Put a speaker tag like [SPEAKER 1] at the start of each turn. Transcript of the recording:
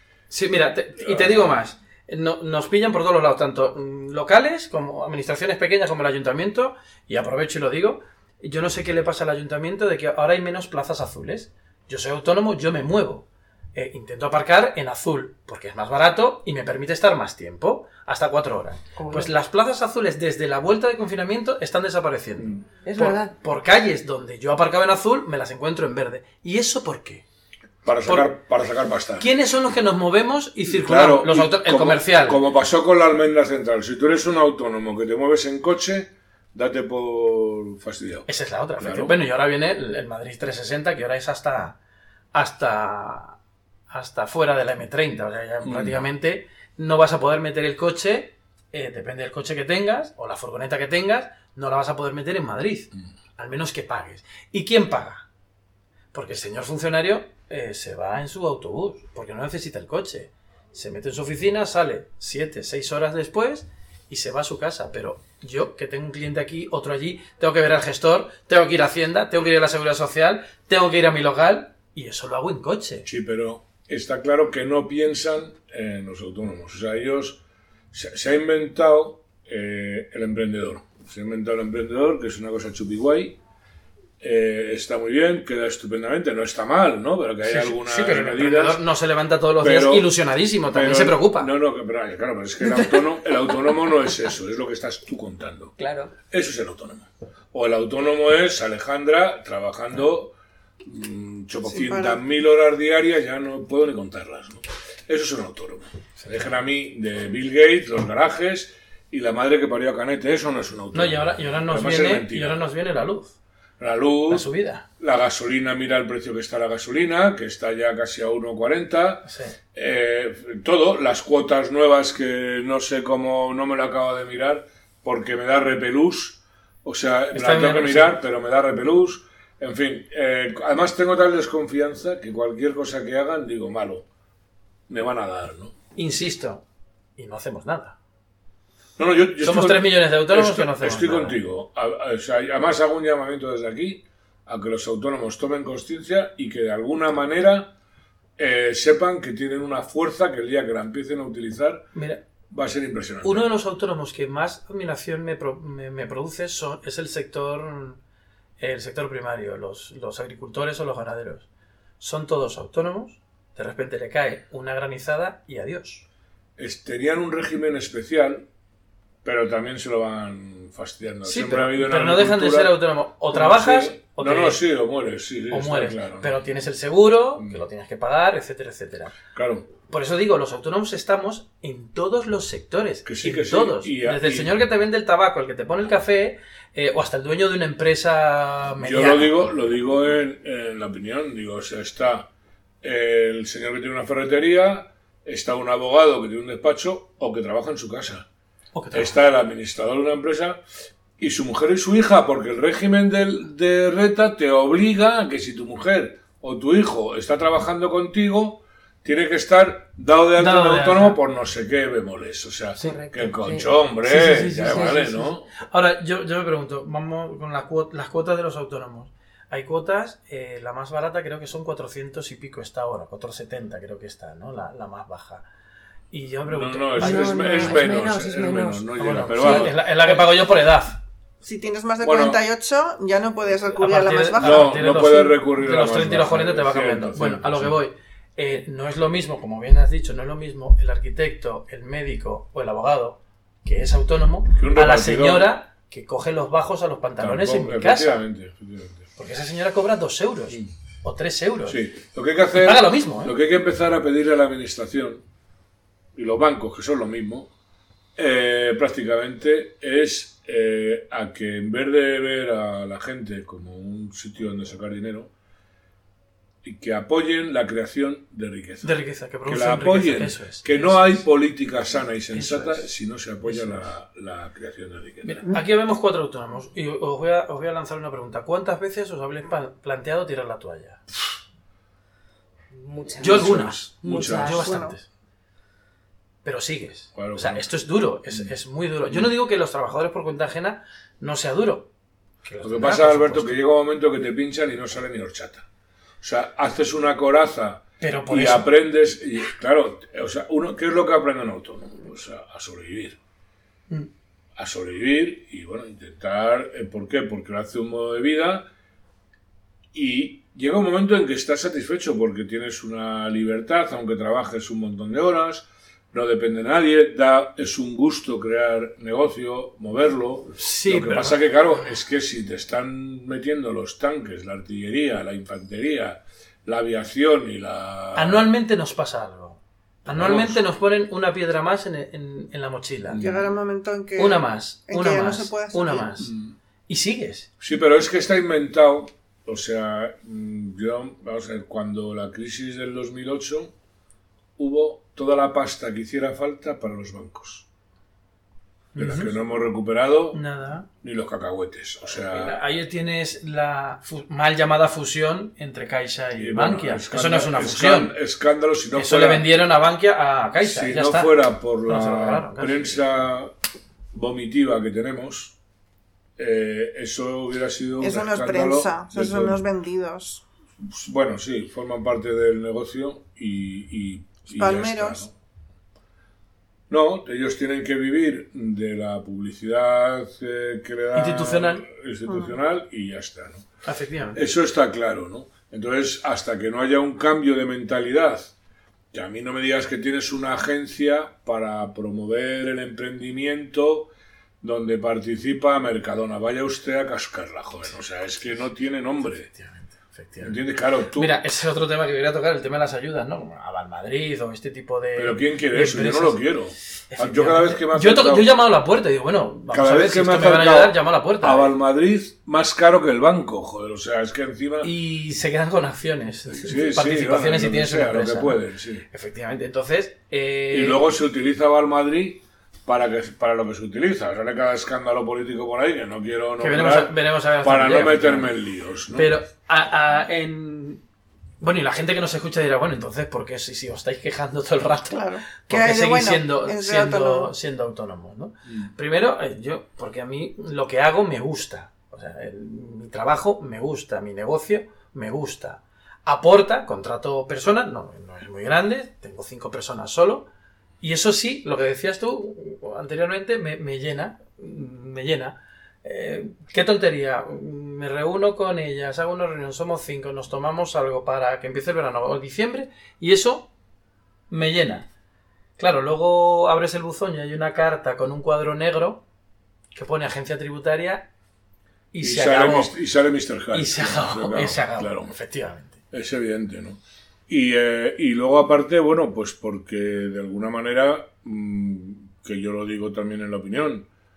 [SPEAKER 1] Sí, mira, te- y te digo más. No- nos pillan por todos los lados, tanto mm, locales como administraciones pequeñas como el ayuntamiento. Y aprovecho y lo digo. Yo no sé qué le pasa al ayuntamiento de que ahora hay menos plazas azules. Yo soy autónomo, yo me muevo. Eh, intento aparcar en azul porque es más barato y me permite estar más tiempo, hasta cuatro horas.
[SPEAKER 2] ¿Cómo
[SPEAKER 1] Pues las plazas azules desde la vuelta de confinamiento están desapareciendo.
[SPEAKER 2] Es
[SPEAKER 1] por,
[SPEAKER 2] verdad.
[SPEAKER 1] por calles donde yo aparcaba en azul, me las encuentro en verde. ¿Y eso por qué?
[SPEAKER 3] Para sacar, para sacar pasta.
[SPEAKER 1] ¿Quiénes son los que nos movemos y circulamos? los auto- el
[SPEAKER 3] como-
[SPEAKER 1] comercial.
[SPEAKER 3] Como pasó con la almendra central. Si tú eres un autónomo que te mueves en coche, date por fastidiado.
[SPEAKER 1] Esa es la otra.
[SPEAKER 3] Claro.
[SPEAKER 1] Bueno, y ahora viene el, el Madrid 360, que ahora es hasta, hasta, hasta fuera de la M30. O sea, ya
[SPEAKER 3] Mm.
[SPEAKER 1] prácticamente no vas a poder meter el coche, eh, depende del coche que tengas o la furgoneta que tengas, no la vas a poder meter en Madrid.
[SPEAKER 3] Mm.
[SPEAKER 1] Al menos que pagues. ¿Y quién paga? Porque el señor funcionario eh, se va en su autobús, porque no necesita el coche. Se mete en su oficina, sale 7, 6 horas después y se va a su casa. Pero yo, que tengo un cliente aquí, otro allí, tengo que ver al gestor, tengo que ir a Hacienda, tengo que ir a la Seguridad Social, tengo que ir a mi local y eso lo hago en coche.
[SPEAKER 3] Sí, pero está claro que no piensan en los autónomos. O sea, ellos se, se ha inventado eh, el emprendedor. Se ha inventado el emprendedor, que es una cosa chupi guay. Eh, está muy bien, queda estupendamente, no está mal, ¿no? Pero que hay
[SPEAKER 1] Sí,
[SPEAKER 3] algunas
[SPEAKER 1] sí, pero el
[SPEAKER 3] medidas.
[SPEAKER 1] no se levanta todos los
[SPEAKER 3] Pero-
[SPEAKER 1] días ilusionadísimo, también
[SPEAKER 3] pero-
[SPEAKER 1] se preocupa.
[SPEAKER 3] No, no, que- pero, claro, pero es que el autónomo, el autónomo no es eso, es lo que estás tú contando.
[SPEAKER 2] Claro.
[SPEAKER 3] Eso es el autónomo. O el autónomo es Alejandra trabajando mm, chopocientas mil horas diarias, ya no puedo ni contarlas. ¿no? Eso es un autónomo. Se dejan a mí de Bill Gates, los garajes y la madre que parió a Canete. Eso no es un autónomo.
[SPEAKER 1] No, y ahora, y ahora nos
[SPEAKER 3] Además
[SPEAKER 1] viene, y ahora nos viene la luz.
[SPEAKER 3] La luz,
[SPEAKER 1] La subida.
[SPEAKER 3] la gasolina, mira el precio que está la gasolina, que está ya casi a 1,40.
[SPEAKER 1] Sí.
[SPEAKER 3] Eh, todo, las cuotas nuevas que no sé cómo, no me lo acabo de mirar porque me da repelús. O sea, me la tengo que mirar,
[SPEAKER 1] sí.
[SPEAKER 3] pero me da repelús. En fin, eh, además tengo tal desconfianza que cualquier cosa que hagan, digo, malo. Me van a dar, ¿no?
[SPEAKER 1] Insisto, y no hacemos nada.
[SPEAKER 3] No, no, yo, yo
[SPEAKER 1] Somos
[SPEAKER 3] estoy
[SPEAKER 1] 3 millones de autónomos
[SPEAKER 3] estoy,
[SPEAKER 1] que no hacemos
[SPEAKER 3] estoy
[SPEAKER 1] nada.
[SPEAKER 3] contigo. A- a- o sea, además hago un llamamiento desde aquí a que los autónomos tomen conciencia y que de alguna manera eh, sepan que tienen una fuerza que el día que la empiecen a utilizar
[SPEAKER 1] Mira,
[SPEAKER 3] va a ser impresionante.
[SPEAKER 1] uno de los autónomos que más admiración me, pro- me- me produce son, es el sector, el sector primario, los, los agricultores o los ganaderos. Son todos autónomos, de repente le cae una granizada y adiós.
[SPEAKER 3] Es- tenían un régimen especial, pero también se lo van fastidiando.
[SPEAKER 1] Sí,
[SPEAKER 3] Siempre
[SPEAKER 1] pero,
[SPEAKER 3] ha habido
[SPEAKER 1] pero no dejan de ser autónomos. O trabajas
[SPEAKER 3] Sí.
[SPEAKER 1] o,
[SPEAKER 3] no,
[SPEAKER 1] te-
[SPEAKER 3] no, sí, o mueres, sí, sí,
[SPEAKER 1] o mueres.
[SPEAKER 3] claro.
[SPEAKER 1] Pero tienes el seguro,
[SPEAKER 3] Mm.
[SPEAKER 1] que lo tienes que pagar, etcétera, etcétera.
[SPEAKER 3] Claro,
[SPEAKER 1] Por eso digo, los autónomos estamos en todos los sectores.
[SPEAKER 3] Que sí,
[SPEAKER 1] en
[SPEAKER 3] que sí.
[SPEAKER 1] todos.
[SPEAKER 3] Y-
[SPEAKER 1] Desde el señor que te vende el tabaco, el que te pone el café, eh, o hasta el dueño de una empresa
[SPEAKER 3] Yo
[SPEAKER 1] mediana.
[SPEAKER 3] lo digo, lo digo en, en la opinión, digo, o sea, está el señor que tiene una ferretería, está un abogado que tiene un despacho o que trabaja en su casa. Está el administrador de una empresa y su mujer y su hija, porque el régimen del, de reta te obliga a que si tu mujer o tu hijo está trabajando contigo, tiene que estar dado de
[SPEAKER 1] Dado
[SPEAKER 3] en
[SPEAKER 1] de
[SPEAKER 3] autónomo
[SPEAKER 1] alta.
[SPEAKER 3] por no sé qué bemoles. O sea,
[SPEAKER 2] Correcto,
[SPEAKER 3] que
[SPEAKER 2] sí.
[SPEAKER 3] concho, hombre,
[SPEAKER 1] Sí, sí, sí, sí,
[SPEAKER 3] ya
[SPEAKER 1] sí,
[SPEAKER 3] vale,
[SPEAKER 1] sí, sí.
[SPEAKER 3] ¿no?
[SPEAKER 1] Ahora, yo, yo me pregunto, vamos con las, cuot- las cuotas de los autónomos. Hay cuotas, eh, la más barata creo que son 400 y pico está ahora, 470 creo que está, ¿no? La, la más baja. Y yo me
[SPEAKER 3] No,
[SPEAKER 1] pregunto...
[SPEAKER 3] no, es,
[SPEAKER 1] ¿vale?
[SPEAKER 2] no,
[SPEAKER 3] es-
[SPEAKER 2] no,
[SPEAKER 3] es
[SPEAKER 2] es
[SPEAKER 3] menos,
[SPEAKER 2] menos,
[SPEAKER 3] es
[SPEAKER 2] es
[SPEAKER 3] menos,
[SPEAKER 2] menos.
[SPEAKER 3] no
[SPEAKER 1] Ah,
[SPEAKER 3] llega,
[SPEAKER 1] bueno,
[SPEAKER 3] pero
[SPEAKER 1] sí,
[SPEAKER 3] vamos.
[SPEAKER 1] es, la, es la que pago yo por edad.
[SPEAKER 4] Si tienes más de
[SPEAKER 3] Bueno.
[SPEAKER 4] 48, ya no puedes recurrir
[SPEAKER 1] A
[SPEAKER 4] a la más baja.
[SPEAKER 1] a
[SPEAKER 3] No,
[SPEAKER 1] partir de
[SPEAKER 3] no
[SPEAKER 1] los
[SPEAKER 3] puedes
[SPEAKER 1] cin-
[SPEAKER 3] recurrir
[SPEAKER 1] de
[SPEAKER 3] a
[SPEAKER 1] los
[SPEAKER 3] la
[SPEAKER 1] 30 y los
[SPEAKER 3] más
[SPEAKER 1] 40 te va
[SPEAKER 3] baja,
[SPEAKER 1] cambiando.
[SPEAKER 3] cierto,
[SPEAKER 1] bueno,
[SPEAKER 3] cierto,
[SPEAKER 1] a lo que
[SPEAKER 3] sí.
[SPEAKER 1] voy. Eh, no es lo mismo, como bien has dicho, no es lo mismo el arquitecto, el médico o el abogado que es autónomo a la señora que coge los bajos a los pantalones
[SPEAKER 3] Tampoco,
[SPEAKER 1] en mi casa.
[SPEAKER 3] efectivamente, efectivamente.
[SPEAKER 1] Porque esa señora cobra 2 euros o 3 euros.
[SPEAKER 3] Sí, lo que hay que hacer,
[SPEAKER 1] Paga lo mismo, ¿eh?
[SPEAKER 3] lo que hay que empezar a pedirle a la administración y los bancos, que son lo mismo, eh, prácticamente es eh, a que en vez de ver a la gente como un sitio donde sacar dinero, y que apoyen la creación de riqueza.
[SPEAKER 1] De riqueza, que
[SPEAKER 3] que
[SPEAKER 1] producen
[SPEAKER 3] la apoyen,
[SPEAKER 1] riqueza. Eso es.
[SPEAKER 3] que no hay política sana y sensata
[SPEAKER 1] es.
[SPEAKER 3] si no se apoya la, la creación de riqueza.
[SPEAKER 1] Mira, aquí vemos cuatro autónomos y os voy, a, os voy a lanzar una pregunta. ¿Cuántas veces os habéis planteado tirar la toalla?
[SPEAKER 2] Muchas.
[SPEAKER 1] Yo algunas.
[SPEAKER 3] Muchas.
[SPEAKER 1] Yo
[SPEAKER 4] Bueno.
[SPEAKER 1] Pero sigues.
[SPEAKER 3] Claro,
[SPEAKER 1] o sea,
[SPEAKER 3] claro.
[SPEAKER 1] esto es duro, es, es muy duro. Yo no digo que los trabajadores por cuenta ajena no sea duro. Que
[SPEAKER 3] Lo que pasa, Alberto, que llega un momento que te pinchan y no sale ni horchata. O sea, haces una coraza
[SPEAKER 1] Pero por
[SPEAKER 3] y
[SPEAKER 1] eso.
[SPEAKER 3] aprendes. Y, claro, o sea, uno, ¿qué es lo que aprende un autónomo? Pues a, a sobrevivir.
[SPEAKER 1] Mm.
[SPEAKER 3] A sobrevivir y, bueno, intentar. eh, ¿Por qué? Porque lo hace un modo de vida y llega un momento en que estás satisfecho porque tienes una libertad, aunque trabajes un montón de horas. No depende de nadie, da, es un gusto crear negocio, moverlo.
[SPEAKER 1] Sí,
[SPEAKER 3] Lo que
[SPEAKER 1] pero-
[SPEAKER 3] pasa que, claro, es que si te están metiendo los tanques, la artillería, la infantería, la aviación y la...
[SPEAKER 1] Anualmente nos pasa algo. Anualmente nos ponen una piedra más en, en- en la mochila.
[SPEAKER 4] Llegará un momento en que.
[SPEAKER 1] Una más,
[SPEAKER 4] en
[SPEAKER 1] una
[SPEAKER 4] que ya no
[SPEAKER 1] más,
[SPEAKER 4] se
[SPEAKER 1] una más.
[SPEAKER 3] Mm.
[SPEAKER 1] Y sigues.
[SPEAKER 3] Sí, pero es que está inventado, o sea, mm, yo, vamos a ver, cuando la crisis del 2008 hubo toda la pasta que hiciera falta para los bancos, de la
[SPEAKER 1] Ujú.
[SPEAKER 3] que no hemos recuperado
[SPEAKER 1] Nada.
[SPEAKER 3] ni los cacahuetes. O sea,
[SPEAKER 1] Ahí tienes la mal llamada fusión entre Caixa y,
[SPEAKER 3] y, bueno,
[SPEAKER 1] Bankia.
[SPEAKER 3] escándalo-
[SPEAKER 1] Eso no es una fusión.
[SPEAKER 3] Escándalo si no
[SPEAKER 1] Eso
[SPEAKER 3] fuera,
[SPEAKER 1] le vendieron a Bankia a Caixa.
[SPEAKER 3] si
[SPEAKER 1] ya
[SPEAKER 3] no
[SPEAKER 1] está.
[SPEAKER 3] fuera por
[SPEAKER 1] No,
[SPEAKER 3] la
[SPEAKER 1] regalaron,
[SPEAKER 3] prensa vomitiva que tenemos, eh, eso hubiera sido un
[SPEAKER 4] Eso no es prensa,
[SPEAKER 3] de
[SPEAKER 4] esos son los vendidos.
[SPEAKER 3] Bueno, sí, forman parte del negocio y,
[SPEAKER 4] Palmeros.
[SPEAKER 3] está, ¿no? No, ellos tienen que vivir de la publicidad eh, que le da
[SPEAKER 1] Institucional.
[SPEAKER 3] institucional y ya está, ¿no?
[SPEAKER 1] Efectivamente.
[SPEAKER 3] Eso está claro, ¿no? Entonces, hasta que no haya un cambio de mentalidad, que a mí no me digas que tienes una agencia para promover el emprendimiento donde participa Mercadona. Vaya usted a cascarla, joven. O sea, es que no tiene nombre.
[SPEAKER 1] Efectivamente.
[SPEAKER 3] ¿Entiendes? Claro, tú.
[SPEAKER 1] Mira, ese es otro tema que quería tocar, el tema de las ayudas, ¿no? Como a Madrid o este tipo de.
[SPEAKER 3] pero ¿quién quiere eso? Yo no lo quiero. Yo cada vez que me
[SPEAKER 1] Yo, to-
[SPEAKER 3] acercado-
[SPEAKER 1] yo he llamado a la puerta y digo, bueno, vamos
[SPEAKER 3] Cada
[SPEAKER 1] a ver
[SPEAKER 3] vez
[SPEAKER 1] si
[SPEAKER 3] que me
[SPEAKER 1] esto
[SPEAKER 3] ha
[SPEAKER 1] me van a ayudar, llamo a la puerta.
[SPEAKER 3] a Valmadrid, más caro que el banco, joder. O sea, es que encima.
[SPEAKER 1] Y se quedan con acciones,
[SPEAKER 3] Sí, sí,
[SPEAKER 1] participaciones
[SPEAKER 3] bueno,
[SPEAKER 1] si
[SPEAKER 3] que
[SPEAKER 1] tienes
[SPEAKER 3] sea,
[SPEAKER 1] una
[SPEAKER 3] lo que
[SPEAKER 1] empresa.
[SPEAKER 3] pueden, sí.
[SPEAKER 1] Efectivamente, entonces. eh,
[SPEAKER 3] Y luego se utiliza Valmadrid para, que, para lo que se utiliza. Sale cada escándalo político por ahí que no quiero
[SPEAKER 1] que
[SPEAKER 3] nombrar
[SPEAKER 1] veremos a, veremos a
[SPEAKER 3] para no meterme en líos. ¿no?
[SPEAKER 1] Pero a- a- en. Bueno, y la gente que nos escucha dirá, bueno, entonces, ¿por qué si, si os estáis quejando todo el rato?
[SPEAKER 4] Claro.
[SPEAKER 1] ¿Por
[SPEAKER 4] ¿Qué
[SPEAKER 1] seguís
[SPEAKER 4] bueno
[SPEAKER 1] siendo, siendo,
[SPEAKER 4] autónomo?
[SPEAKER 1] siendo autónomos? ¿no?
[SPEAKER 3] Mm.
[SPEAKER 1] Primero, eh, yo, porque a mí lo que hago me gusta. O sea, el- mi trabajo me gusta, mi negocio me gusta. Aporta, contrato personas, no, no es muy grande, tengo cinco personas solo. Y eso sí, lo que decías tú anteriormente, me, me llena, me llena. Eh, qué tontería, me reúno con ellas, hago una reunión, somos cinco, nos tomamos algo para que empiece el verano o diciembre y eso me llena. Claro, luego abres el buzón y hay una carta con un cuadro negro que pone agencia tributaria y,
[SPEAKER 3] y,
[SPEAKER 1] se
[SPEAKER 3] sale
[SPEAKER 1] acabó.
[SPEAKER 3] Y sale Mr. Hyde.
[SPEAKER 1] Y se acabó,
[SPEAKER 3] Claro,
[SPEAKER 1] y se acabó,
[SPEAKER 3] claro.
[SPEAKER 1] efectivamente.
[SPEAKER 3] Es evidente, ¿no? Y, eh, y luego aparte, bueno, pues porque de alguna manera, mm, que yo lo digo también en la opinión,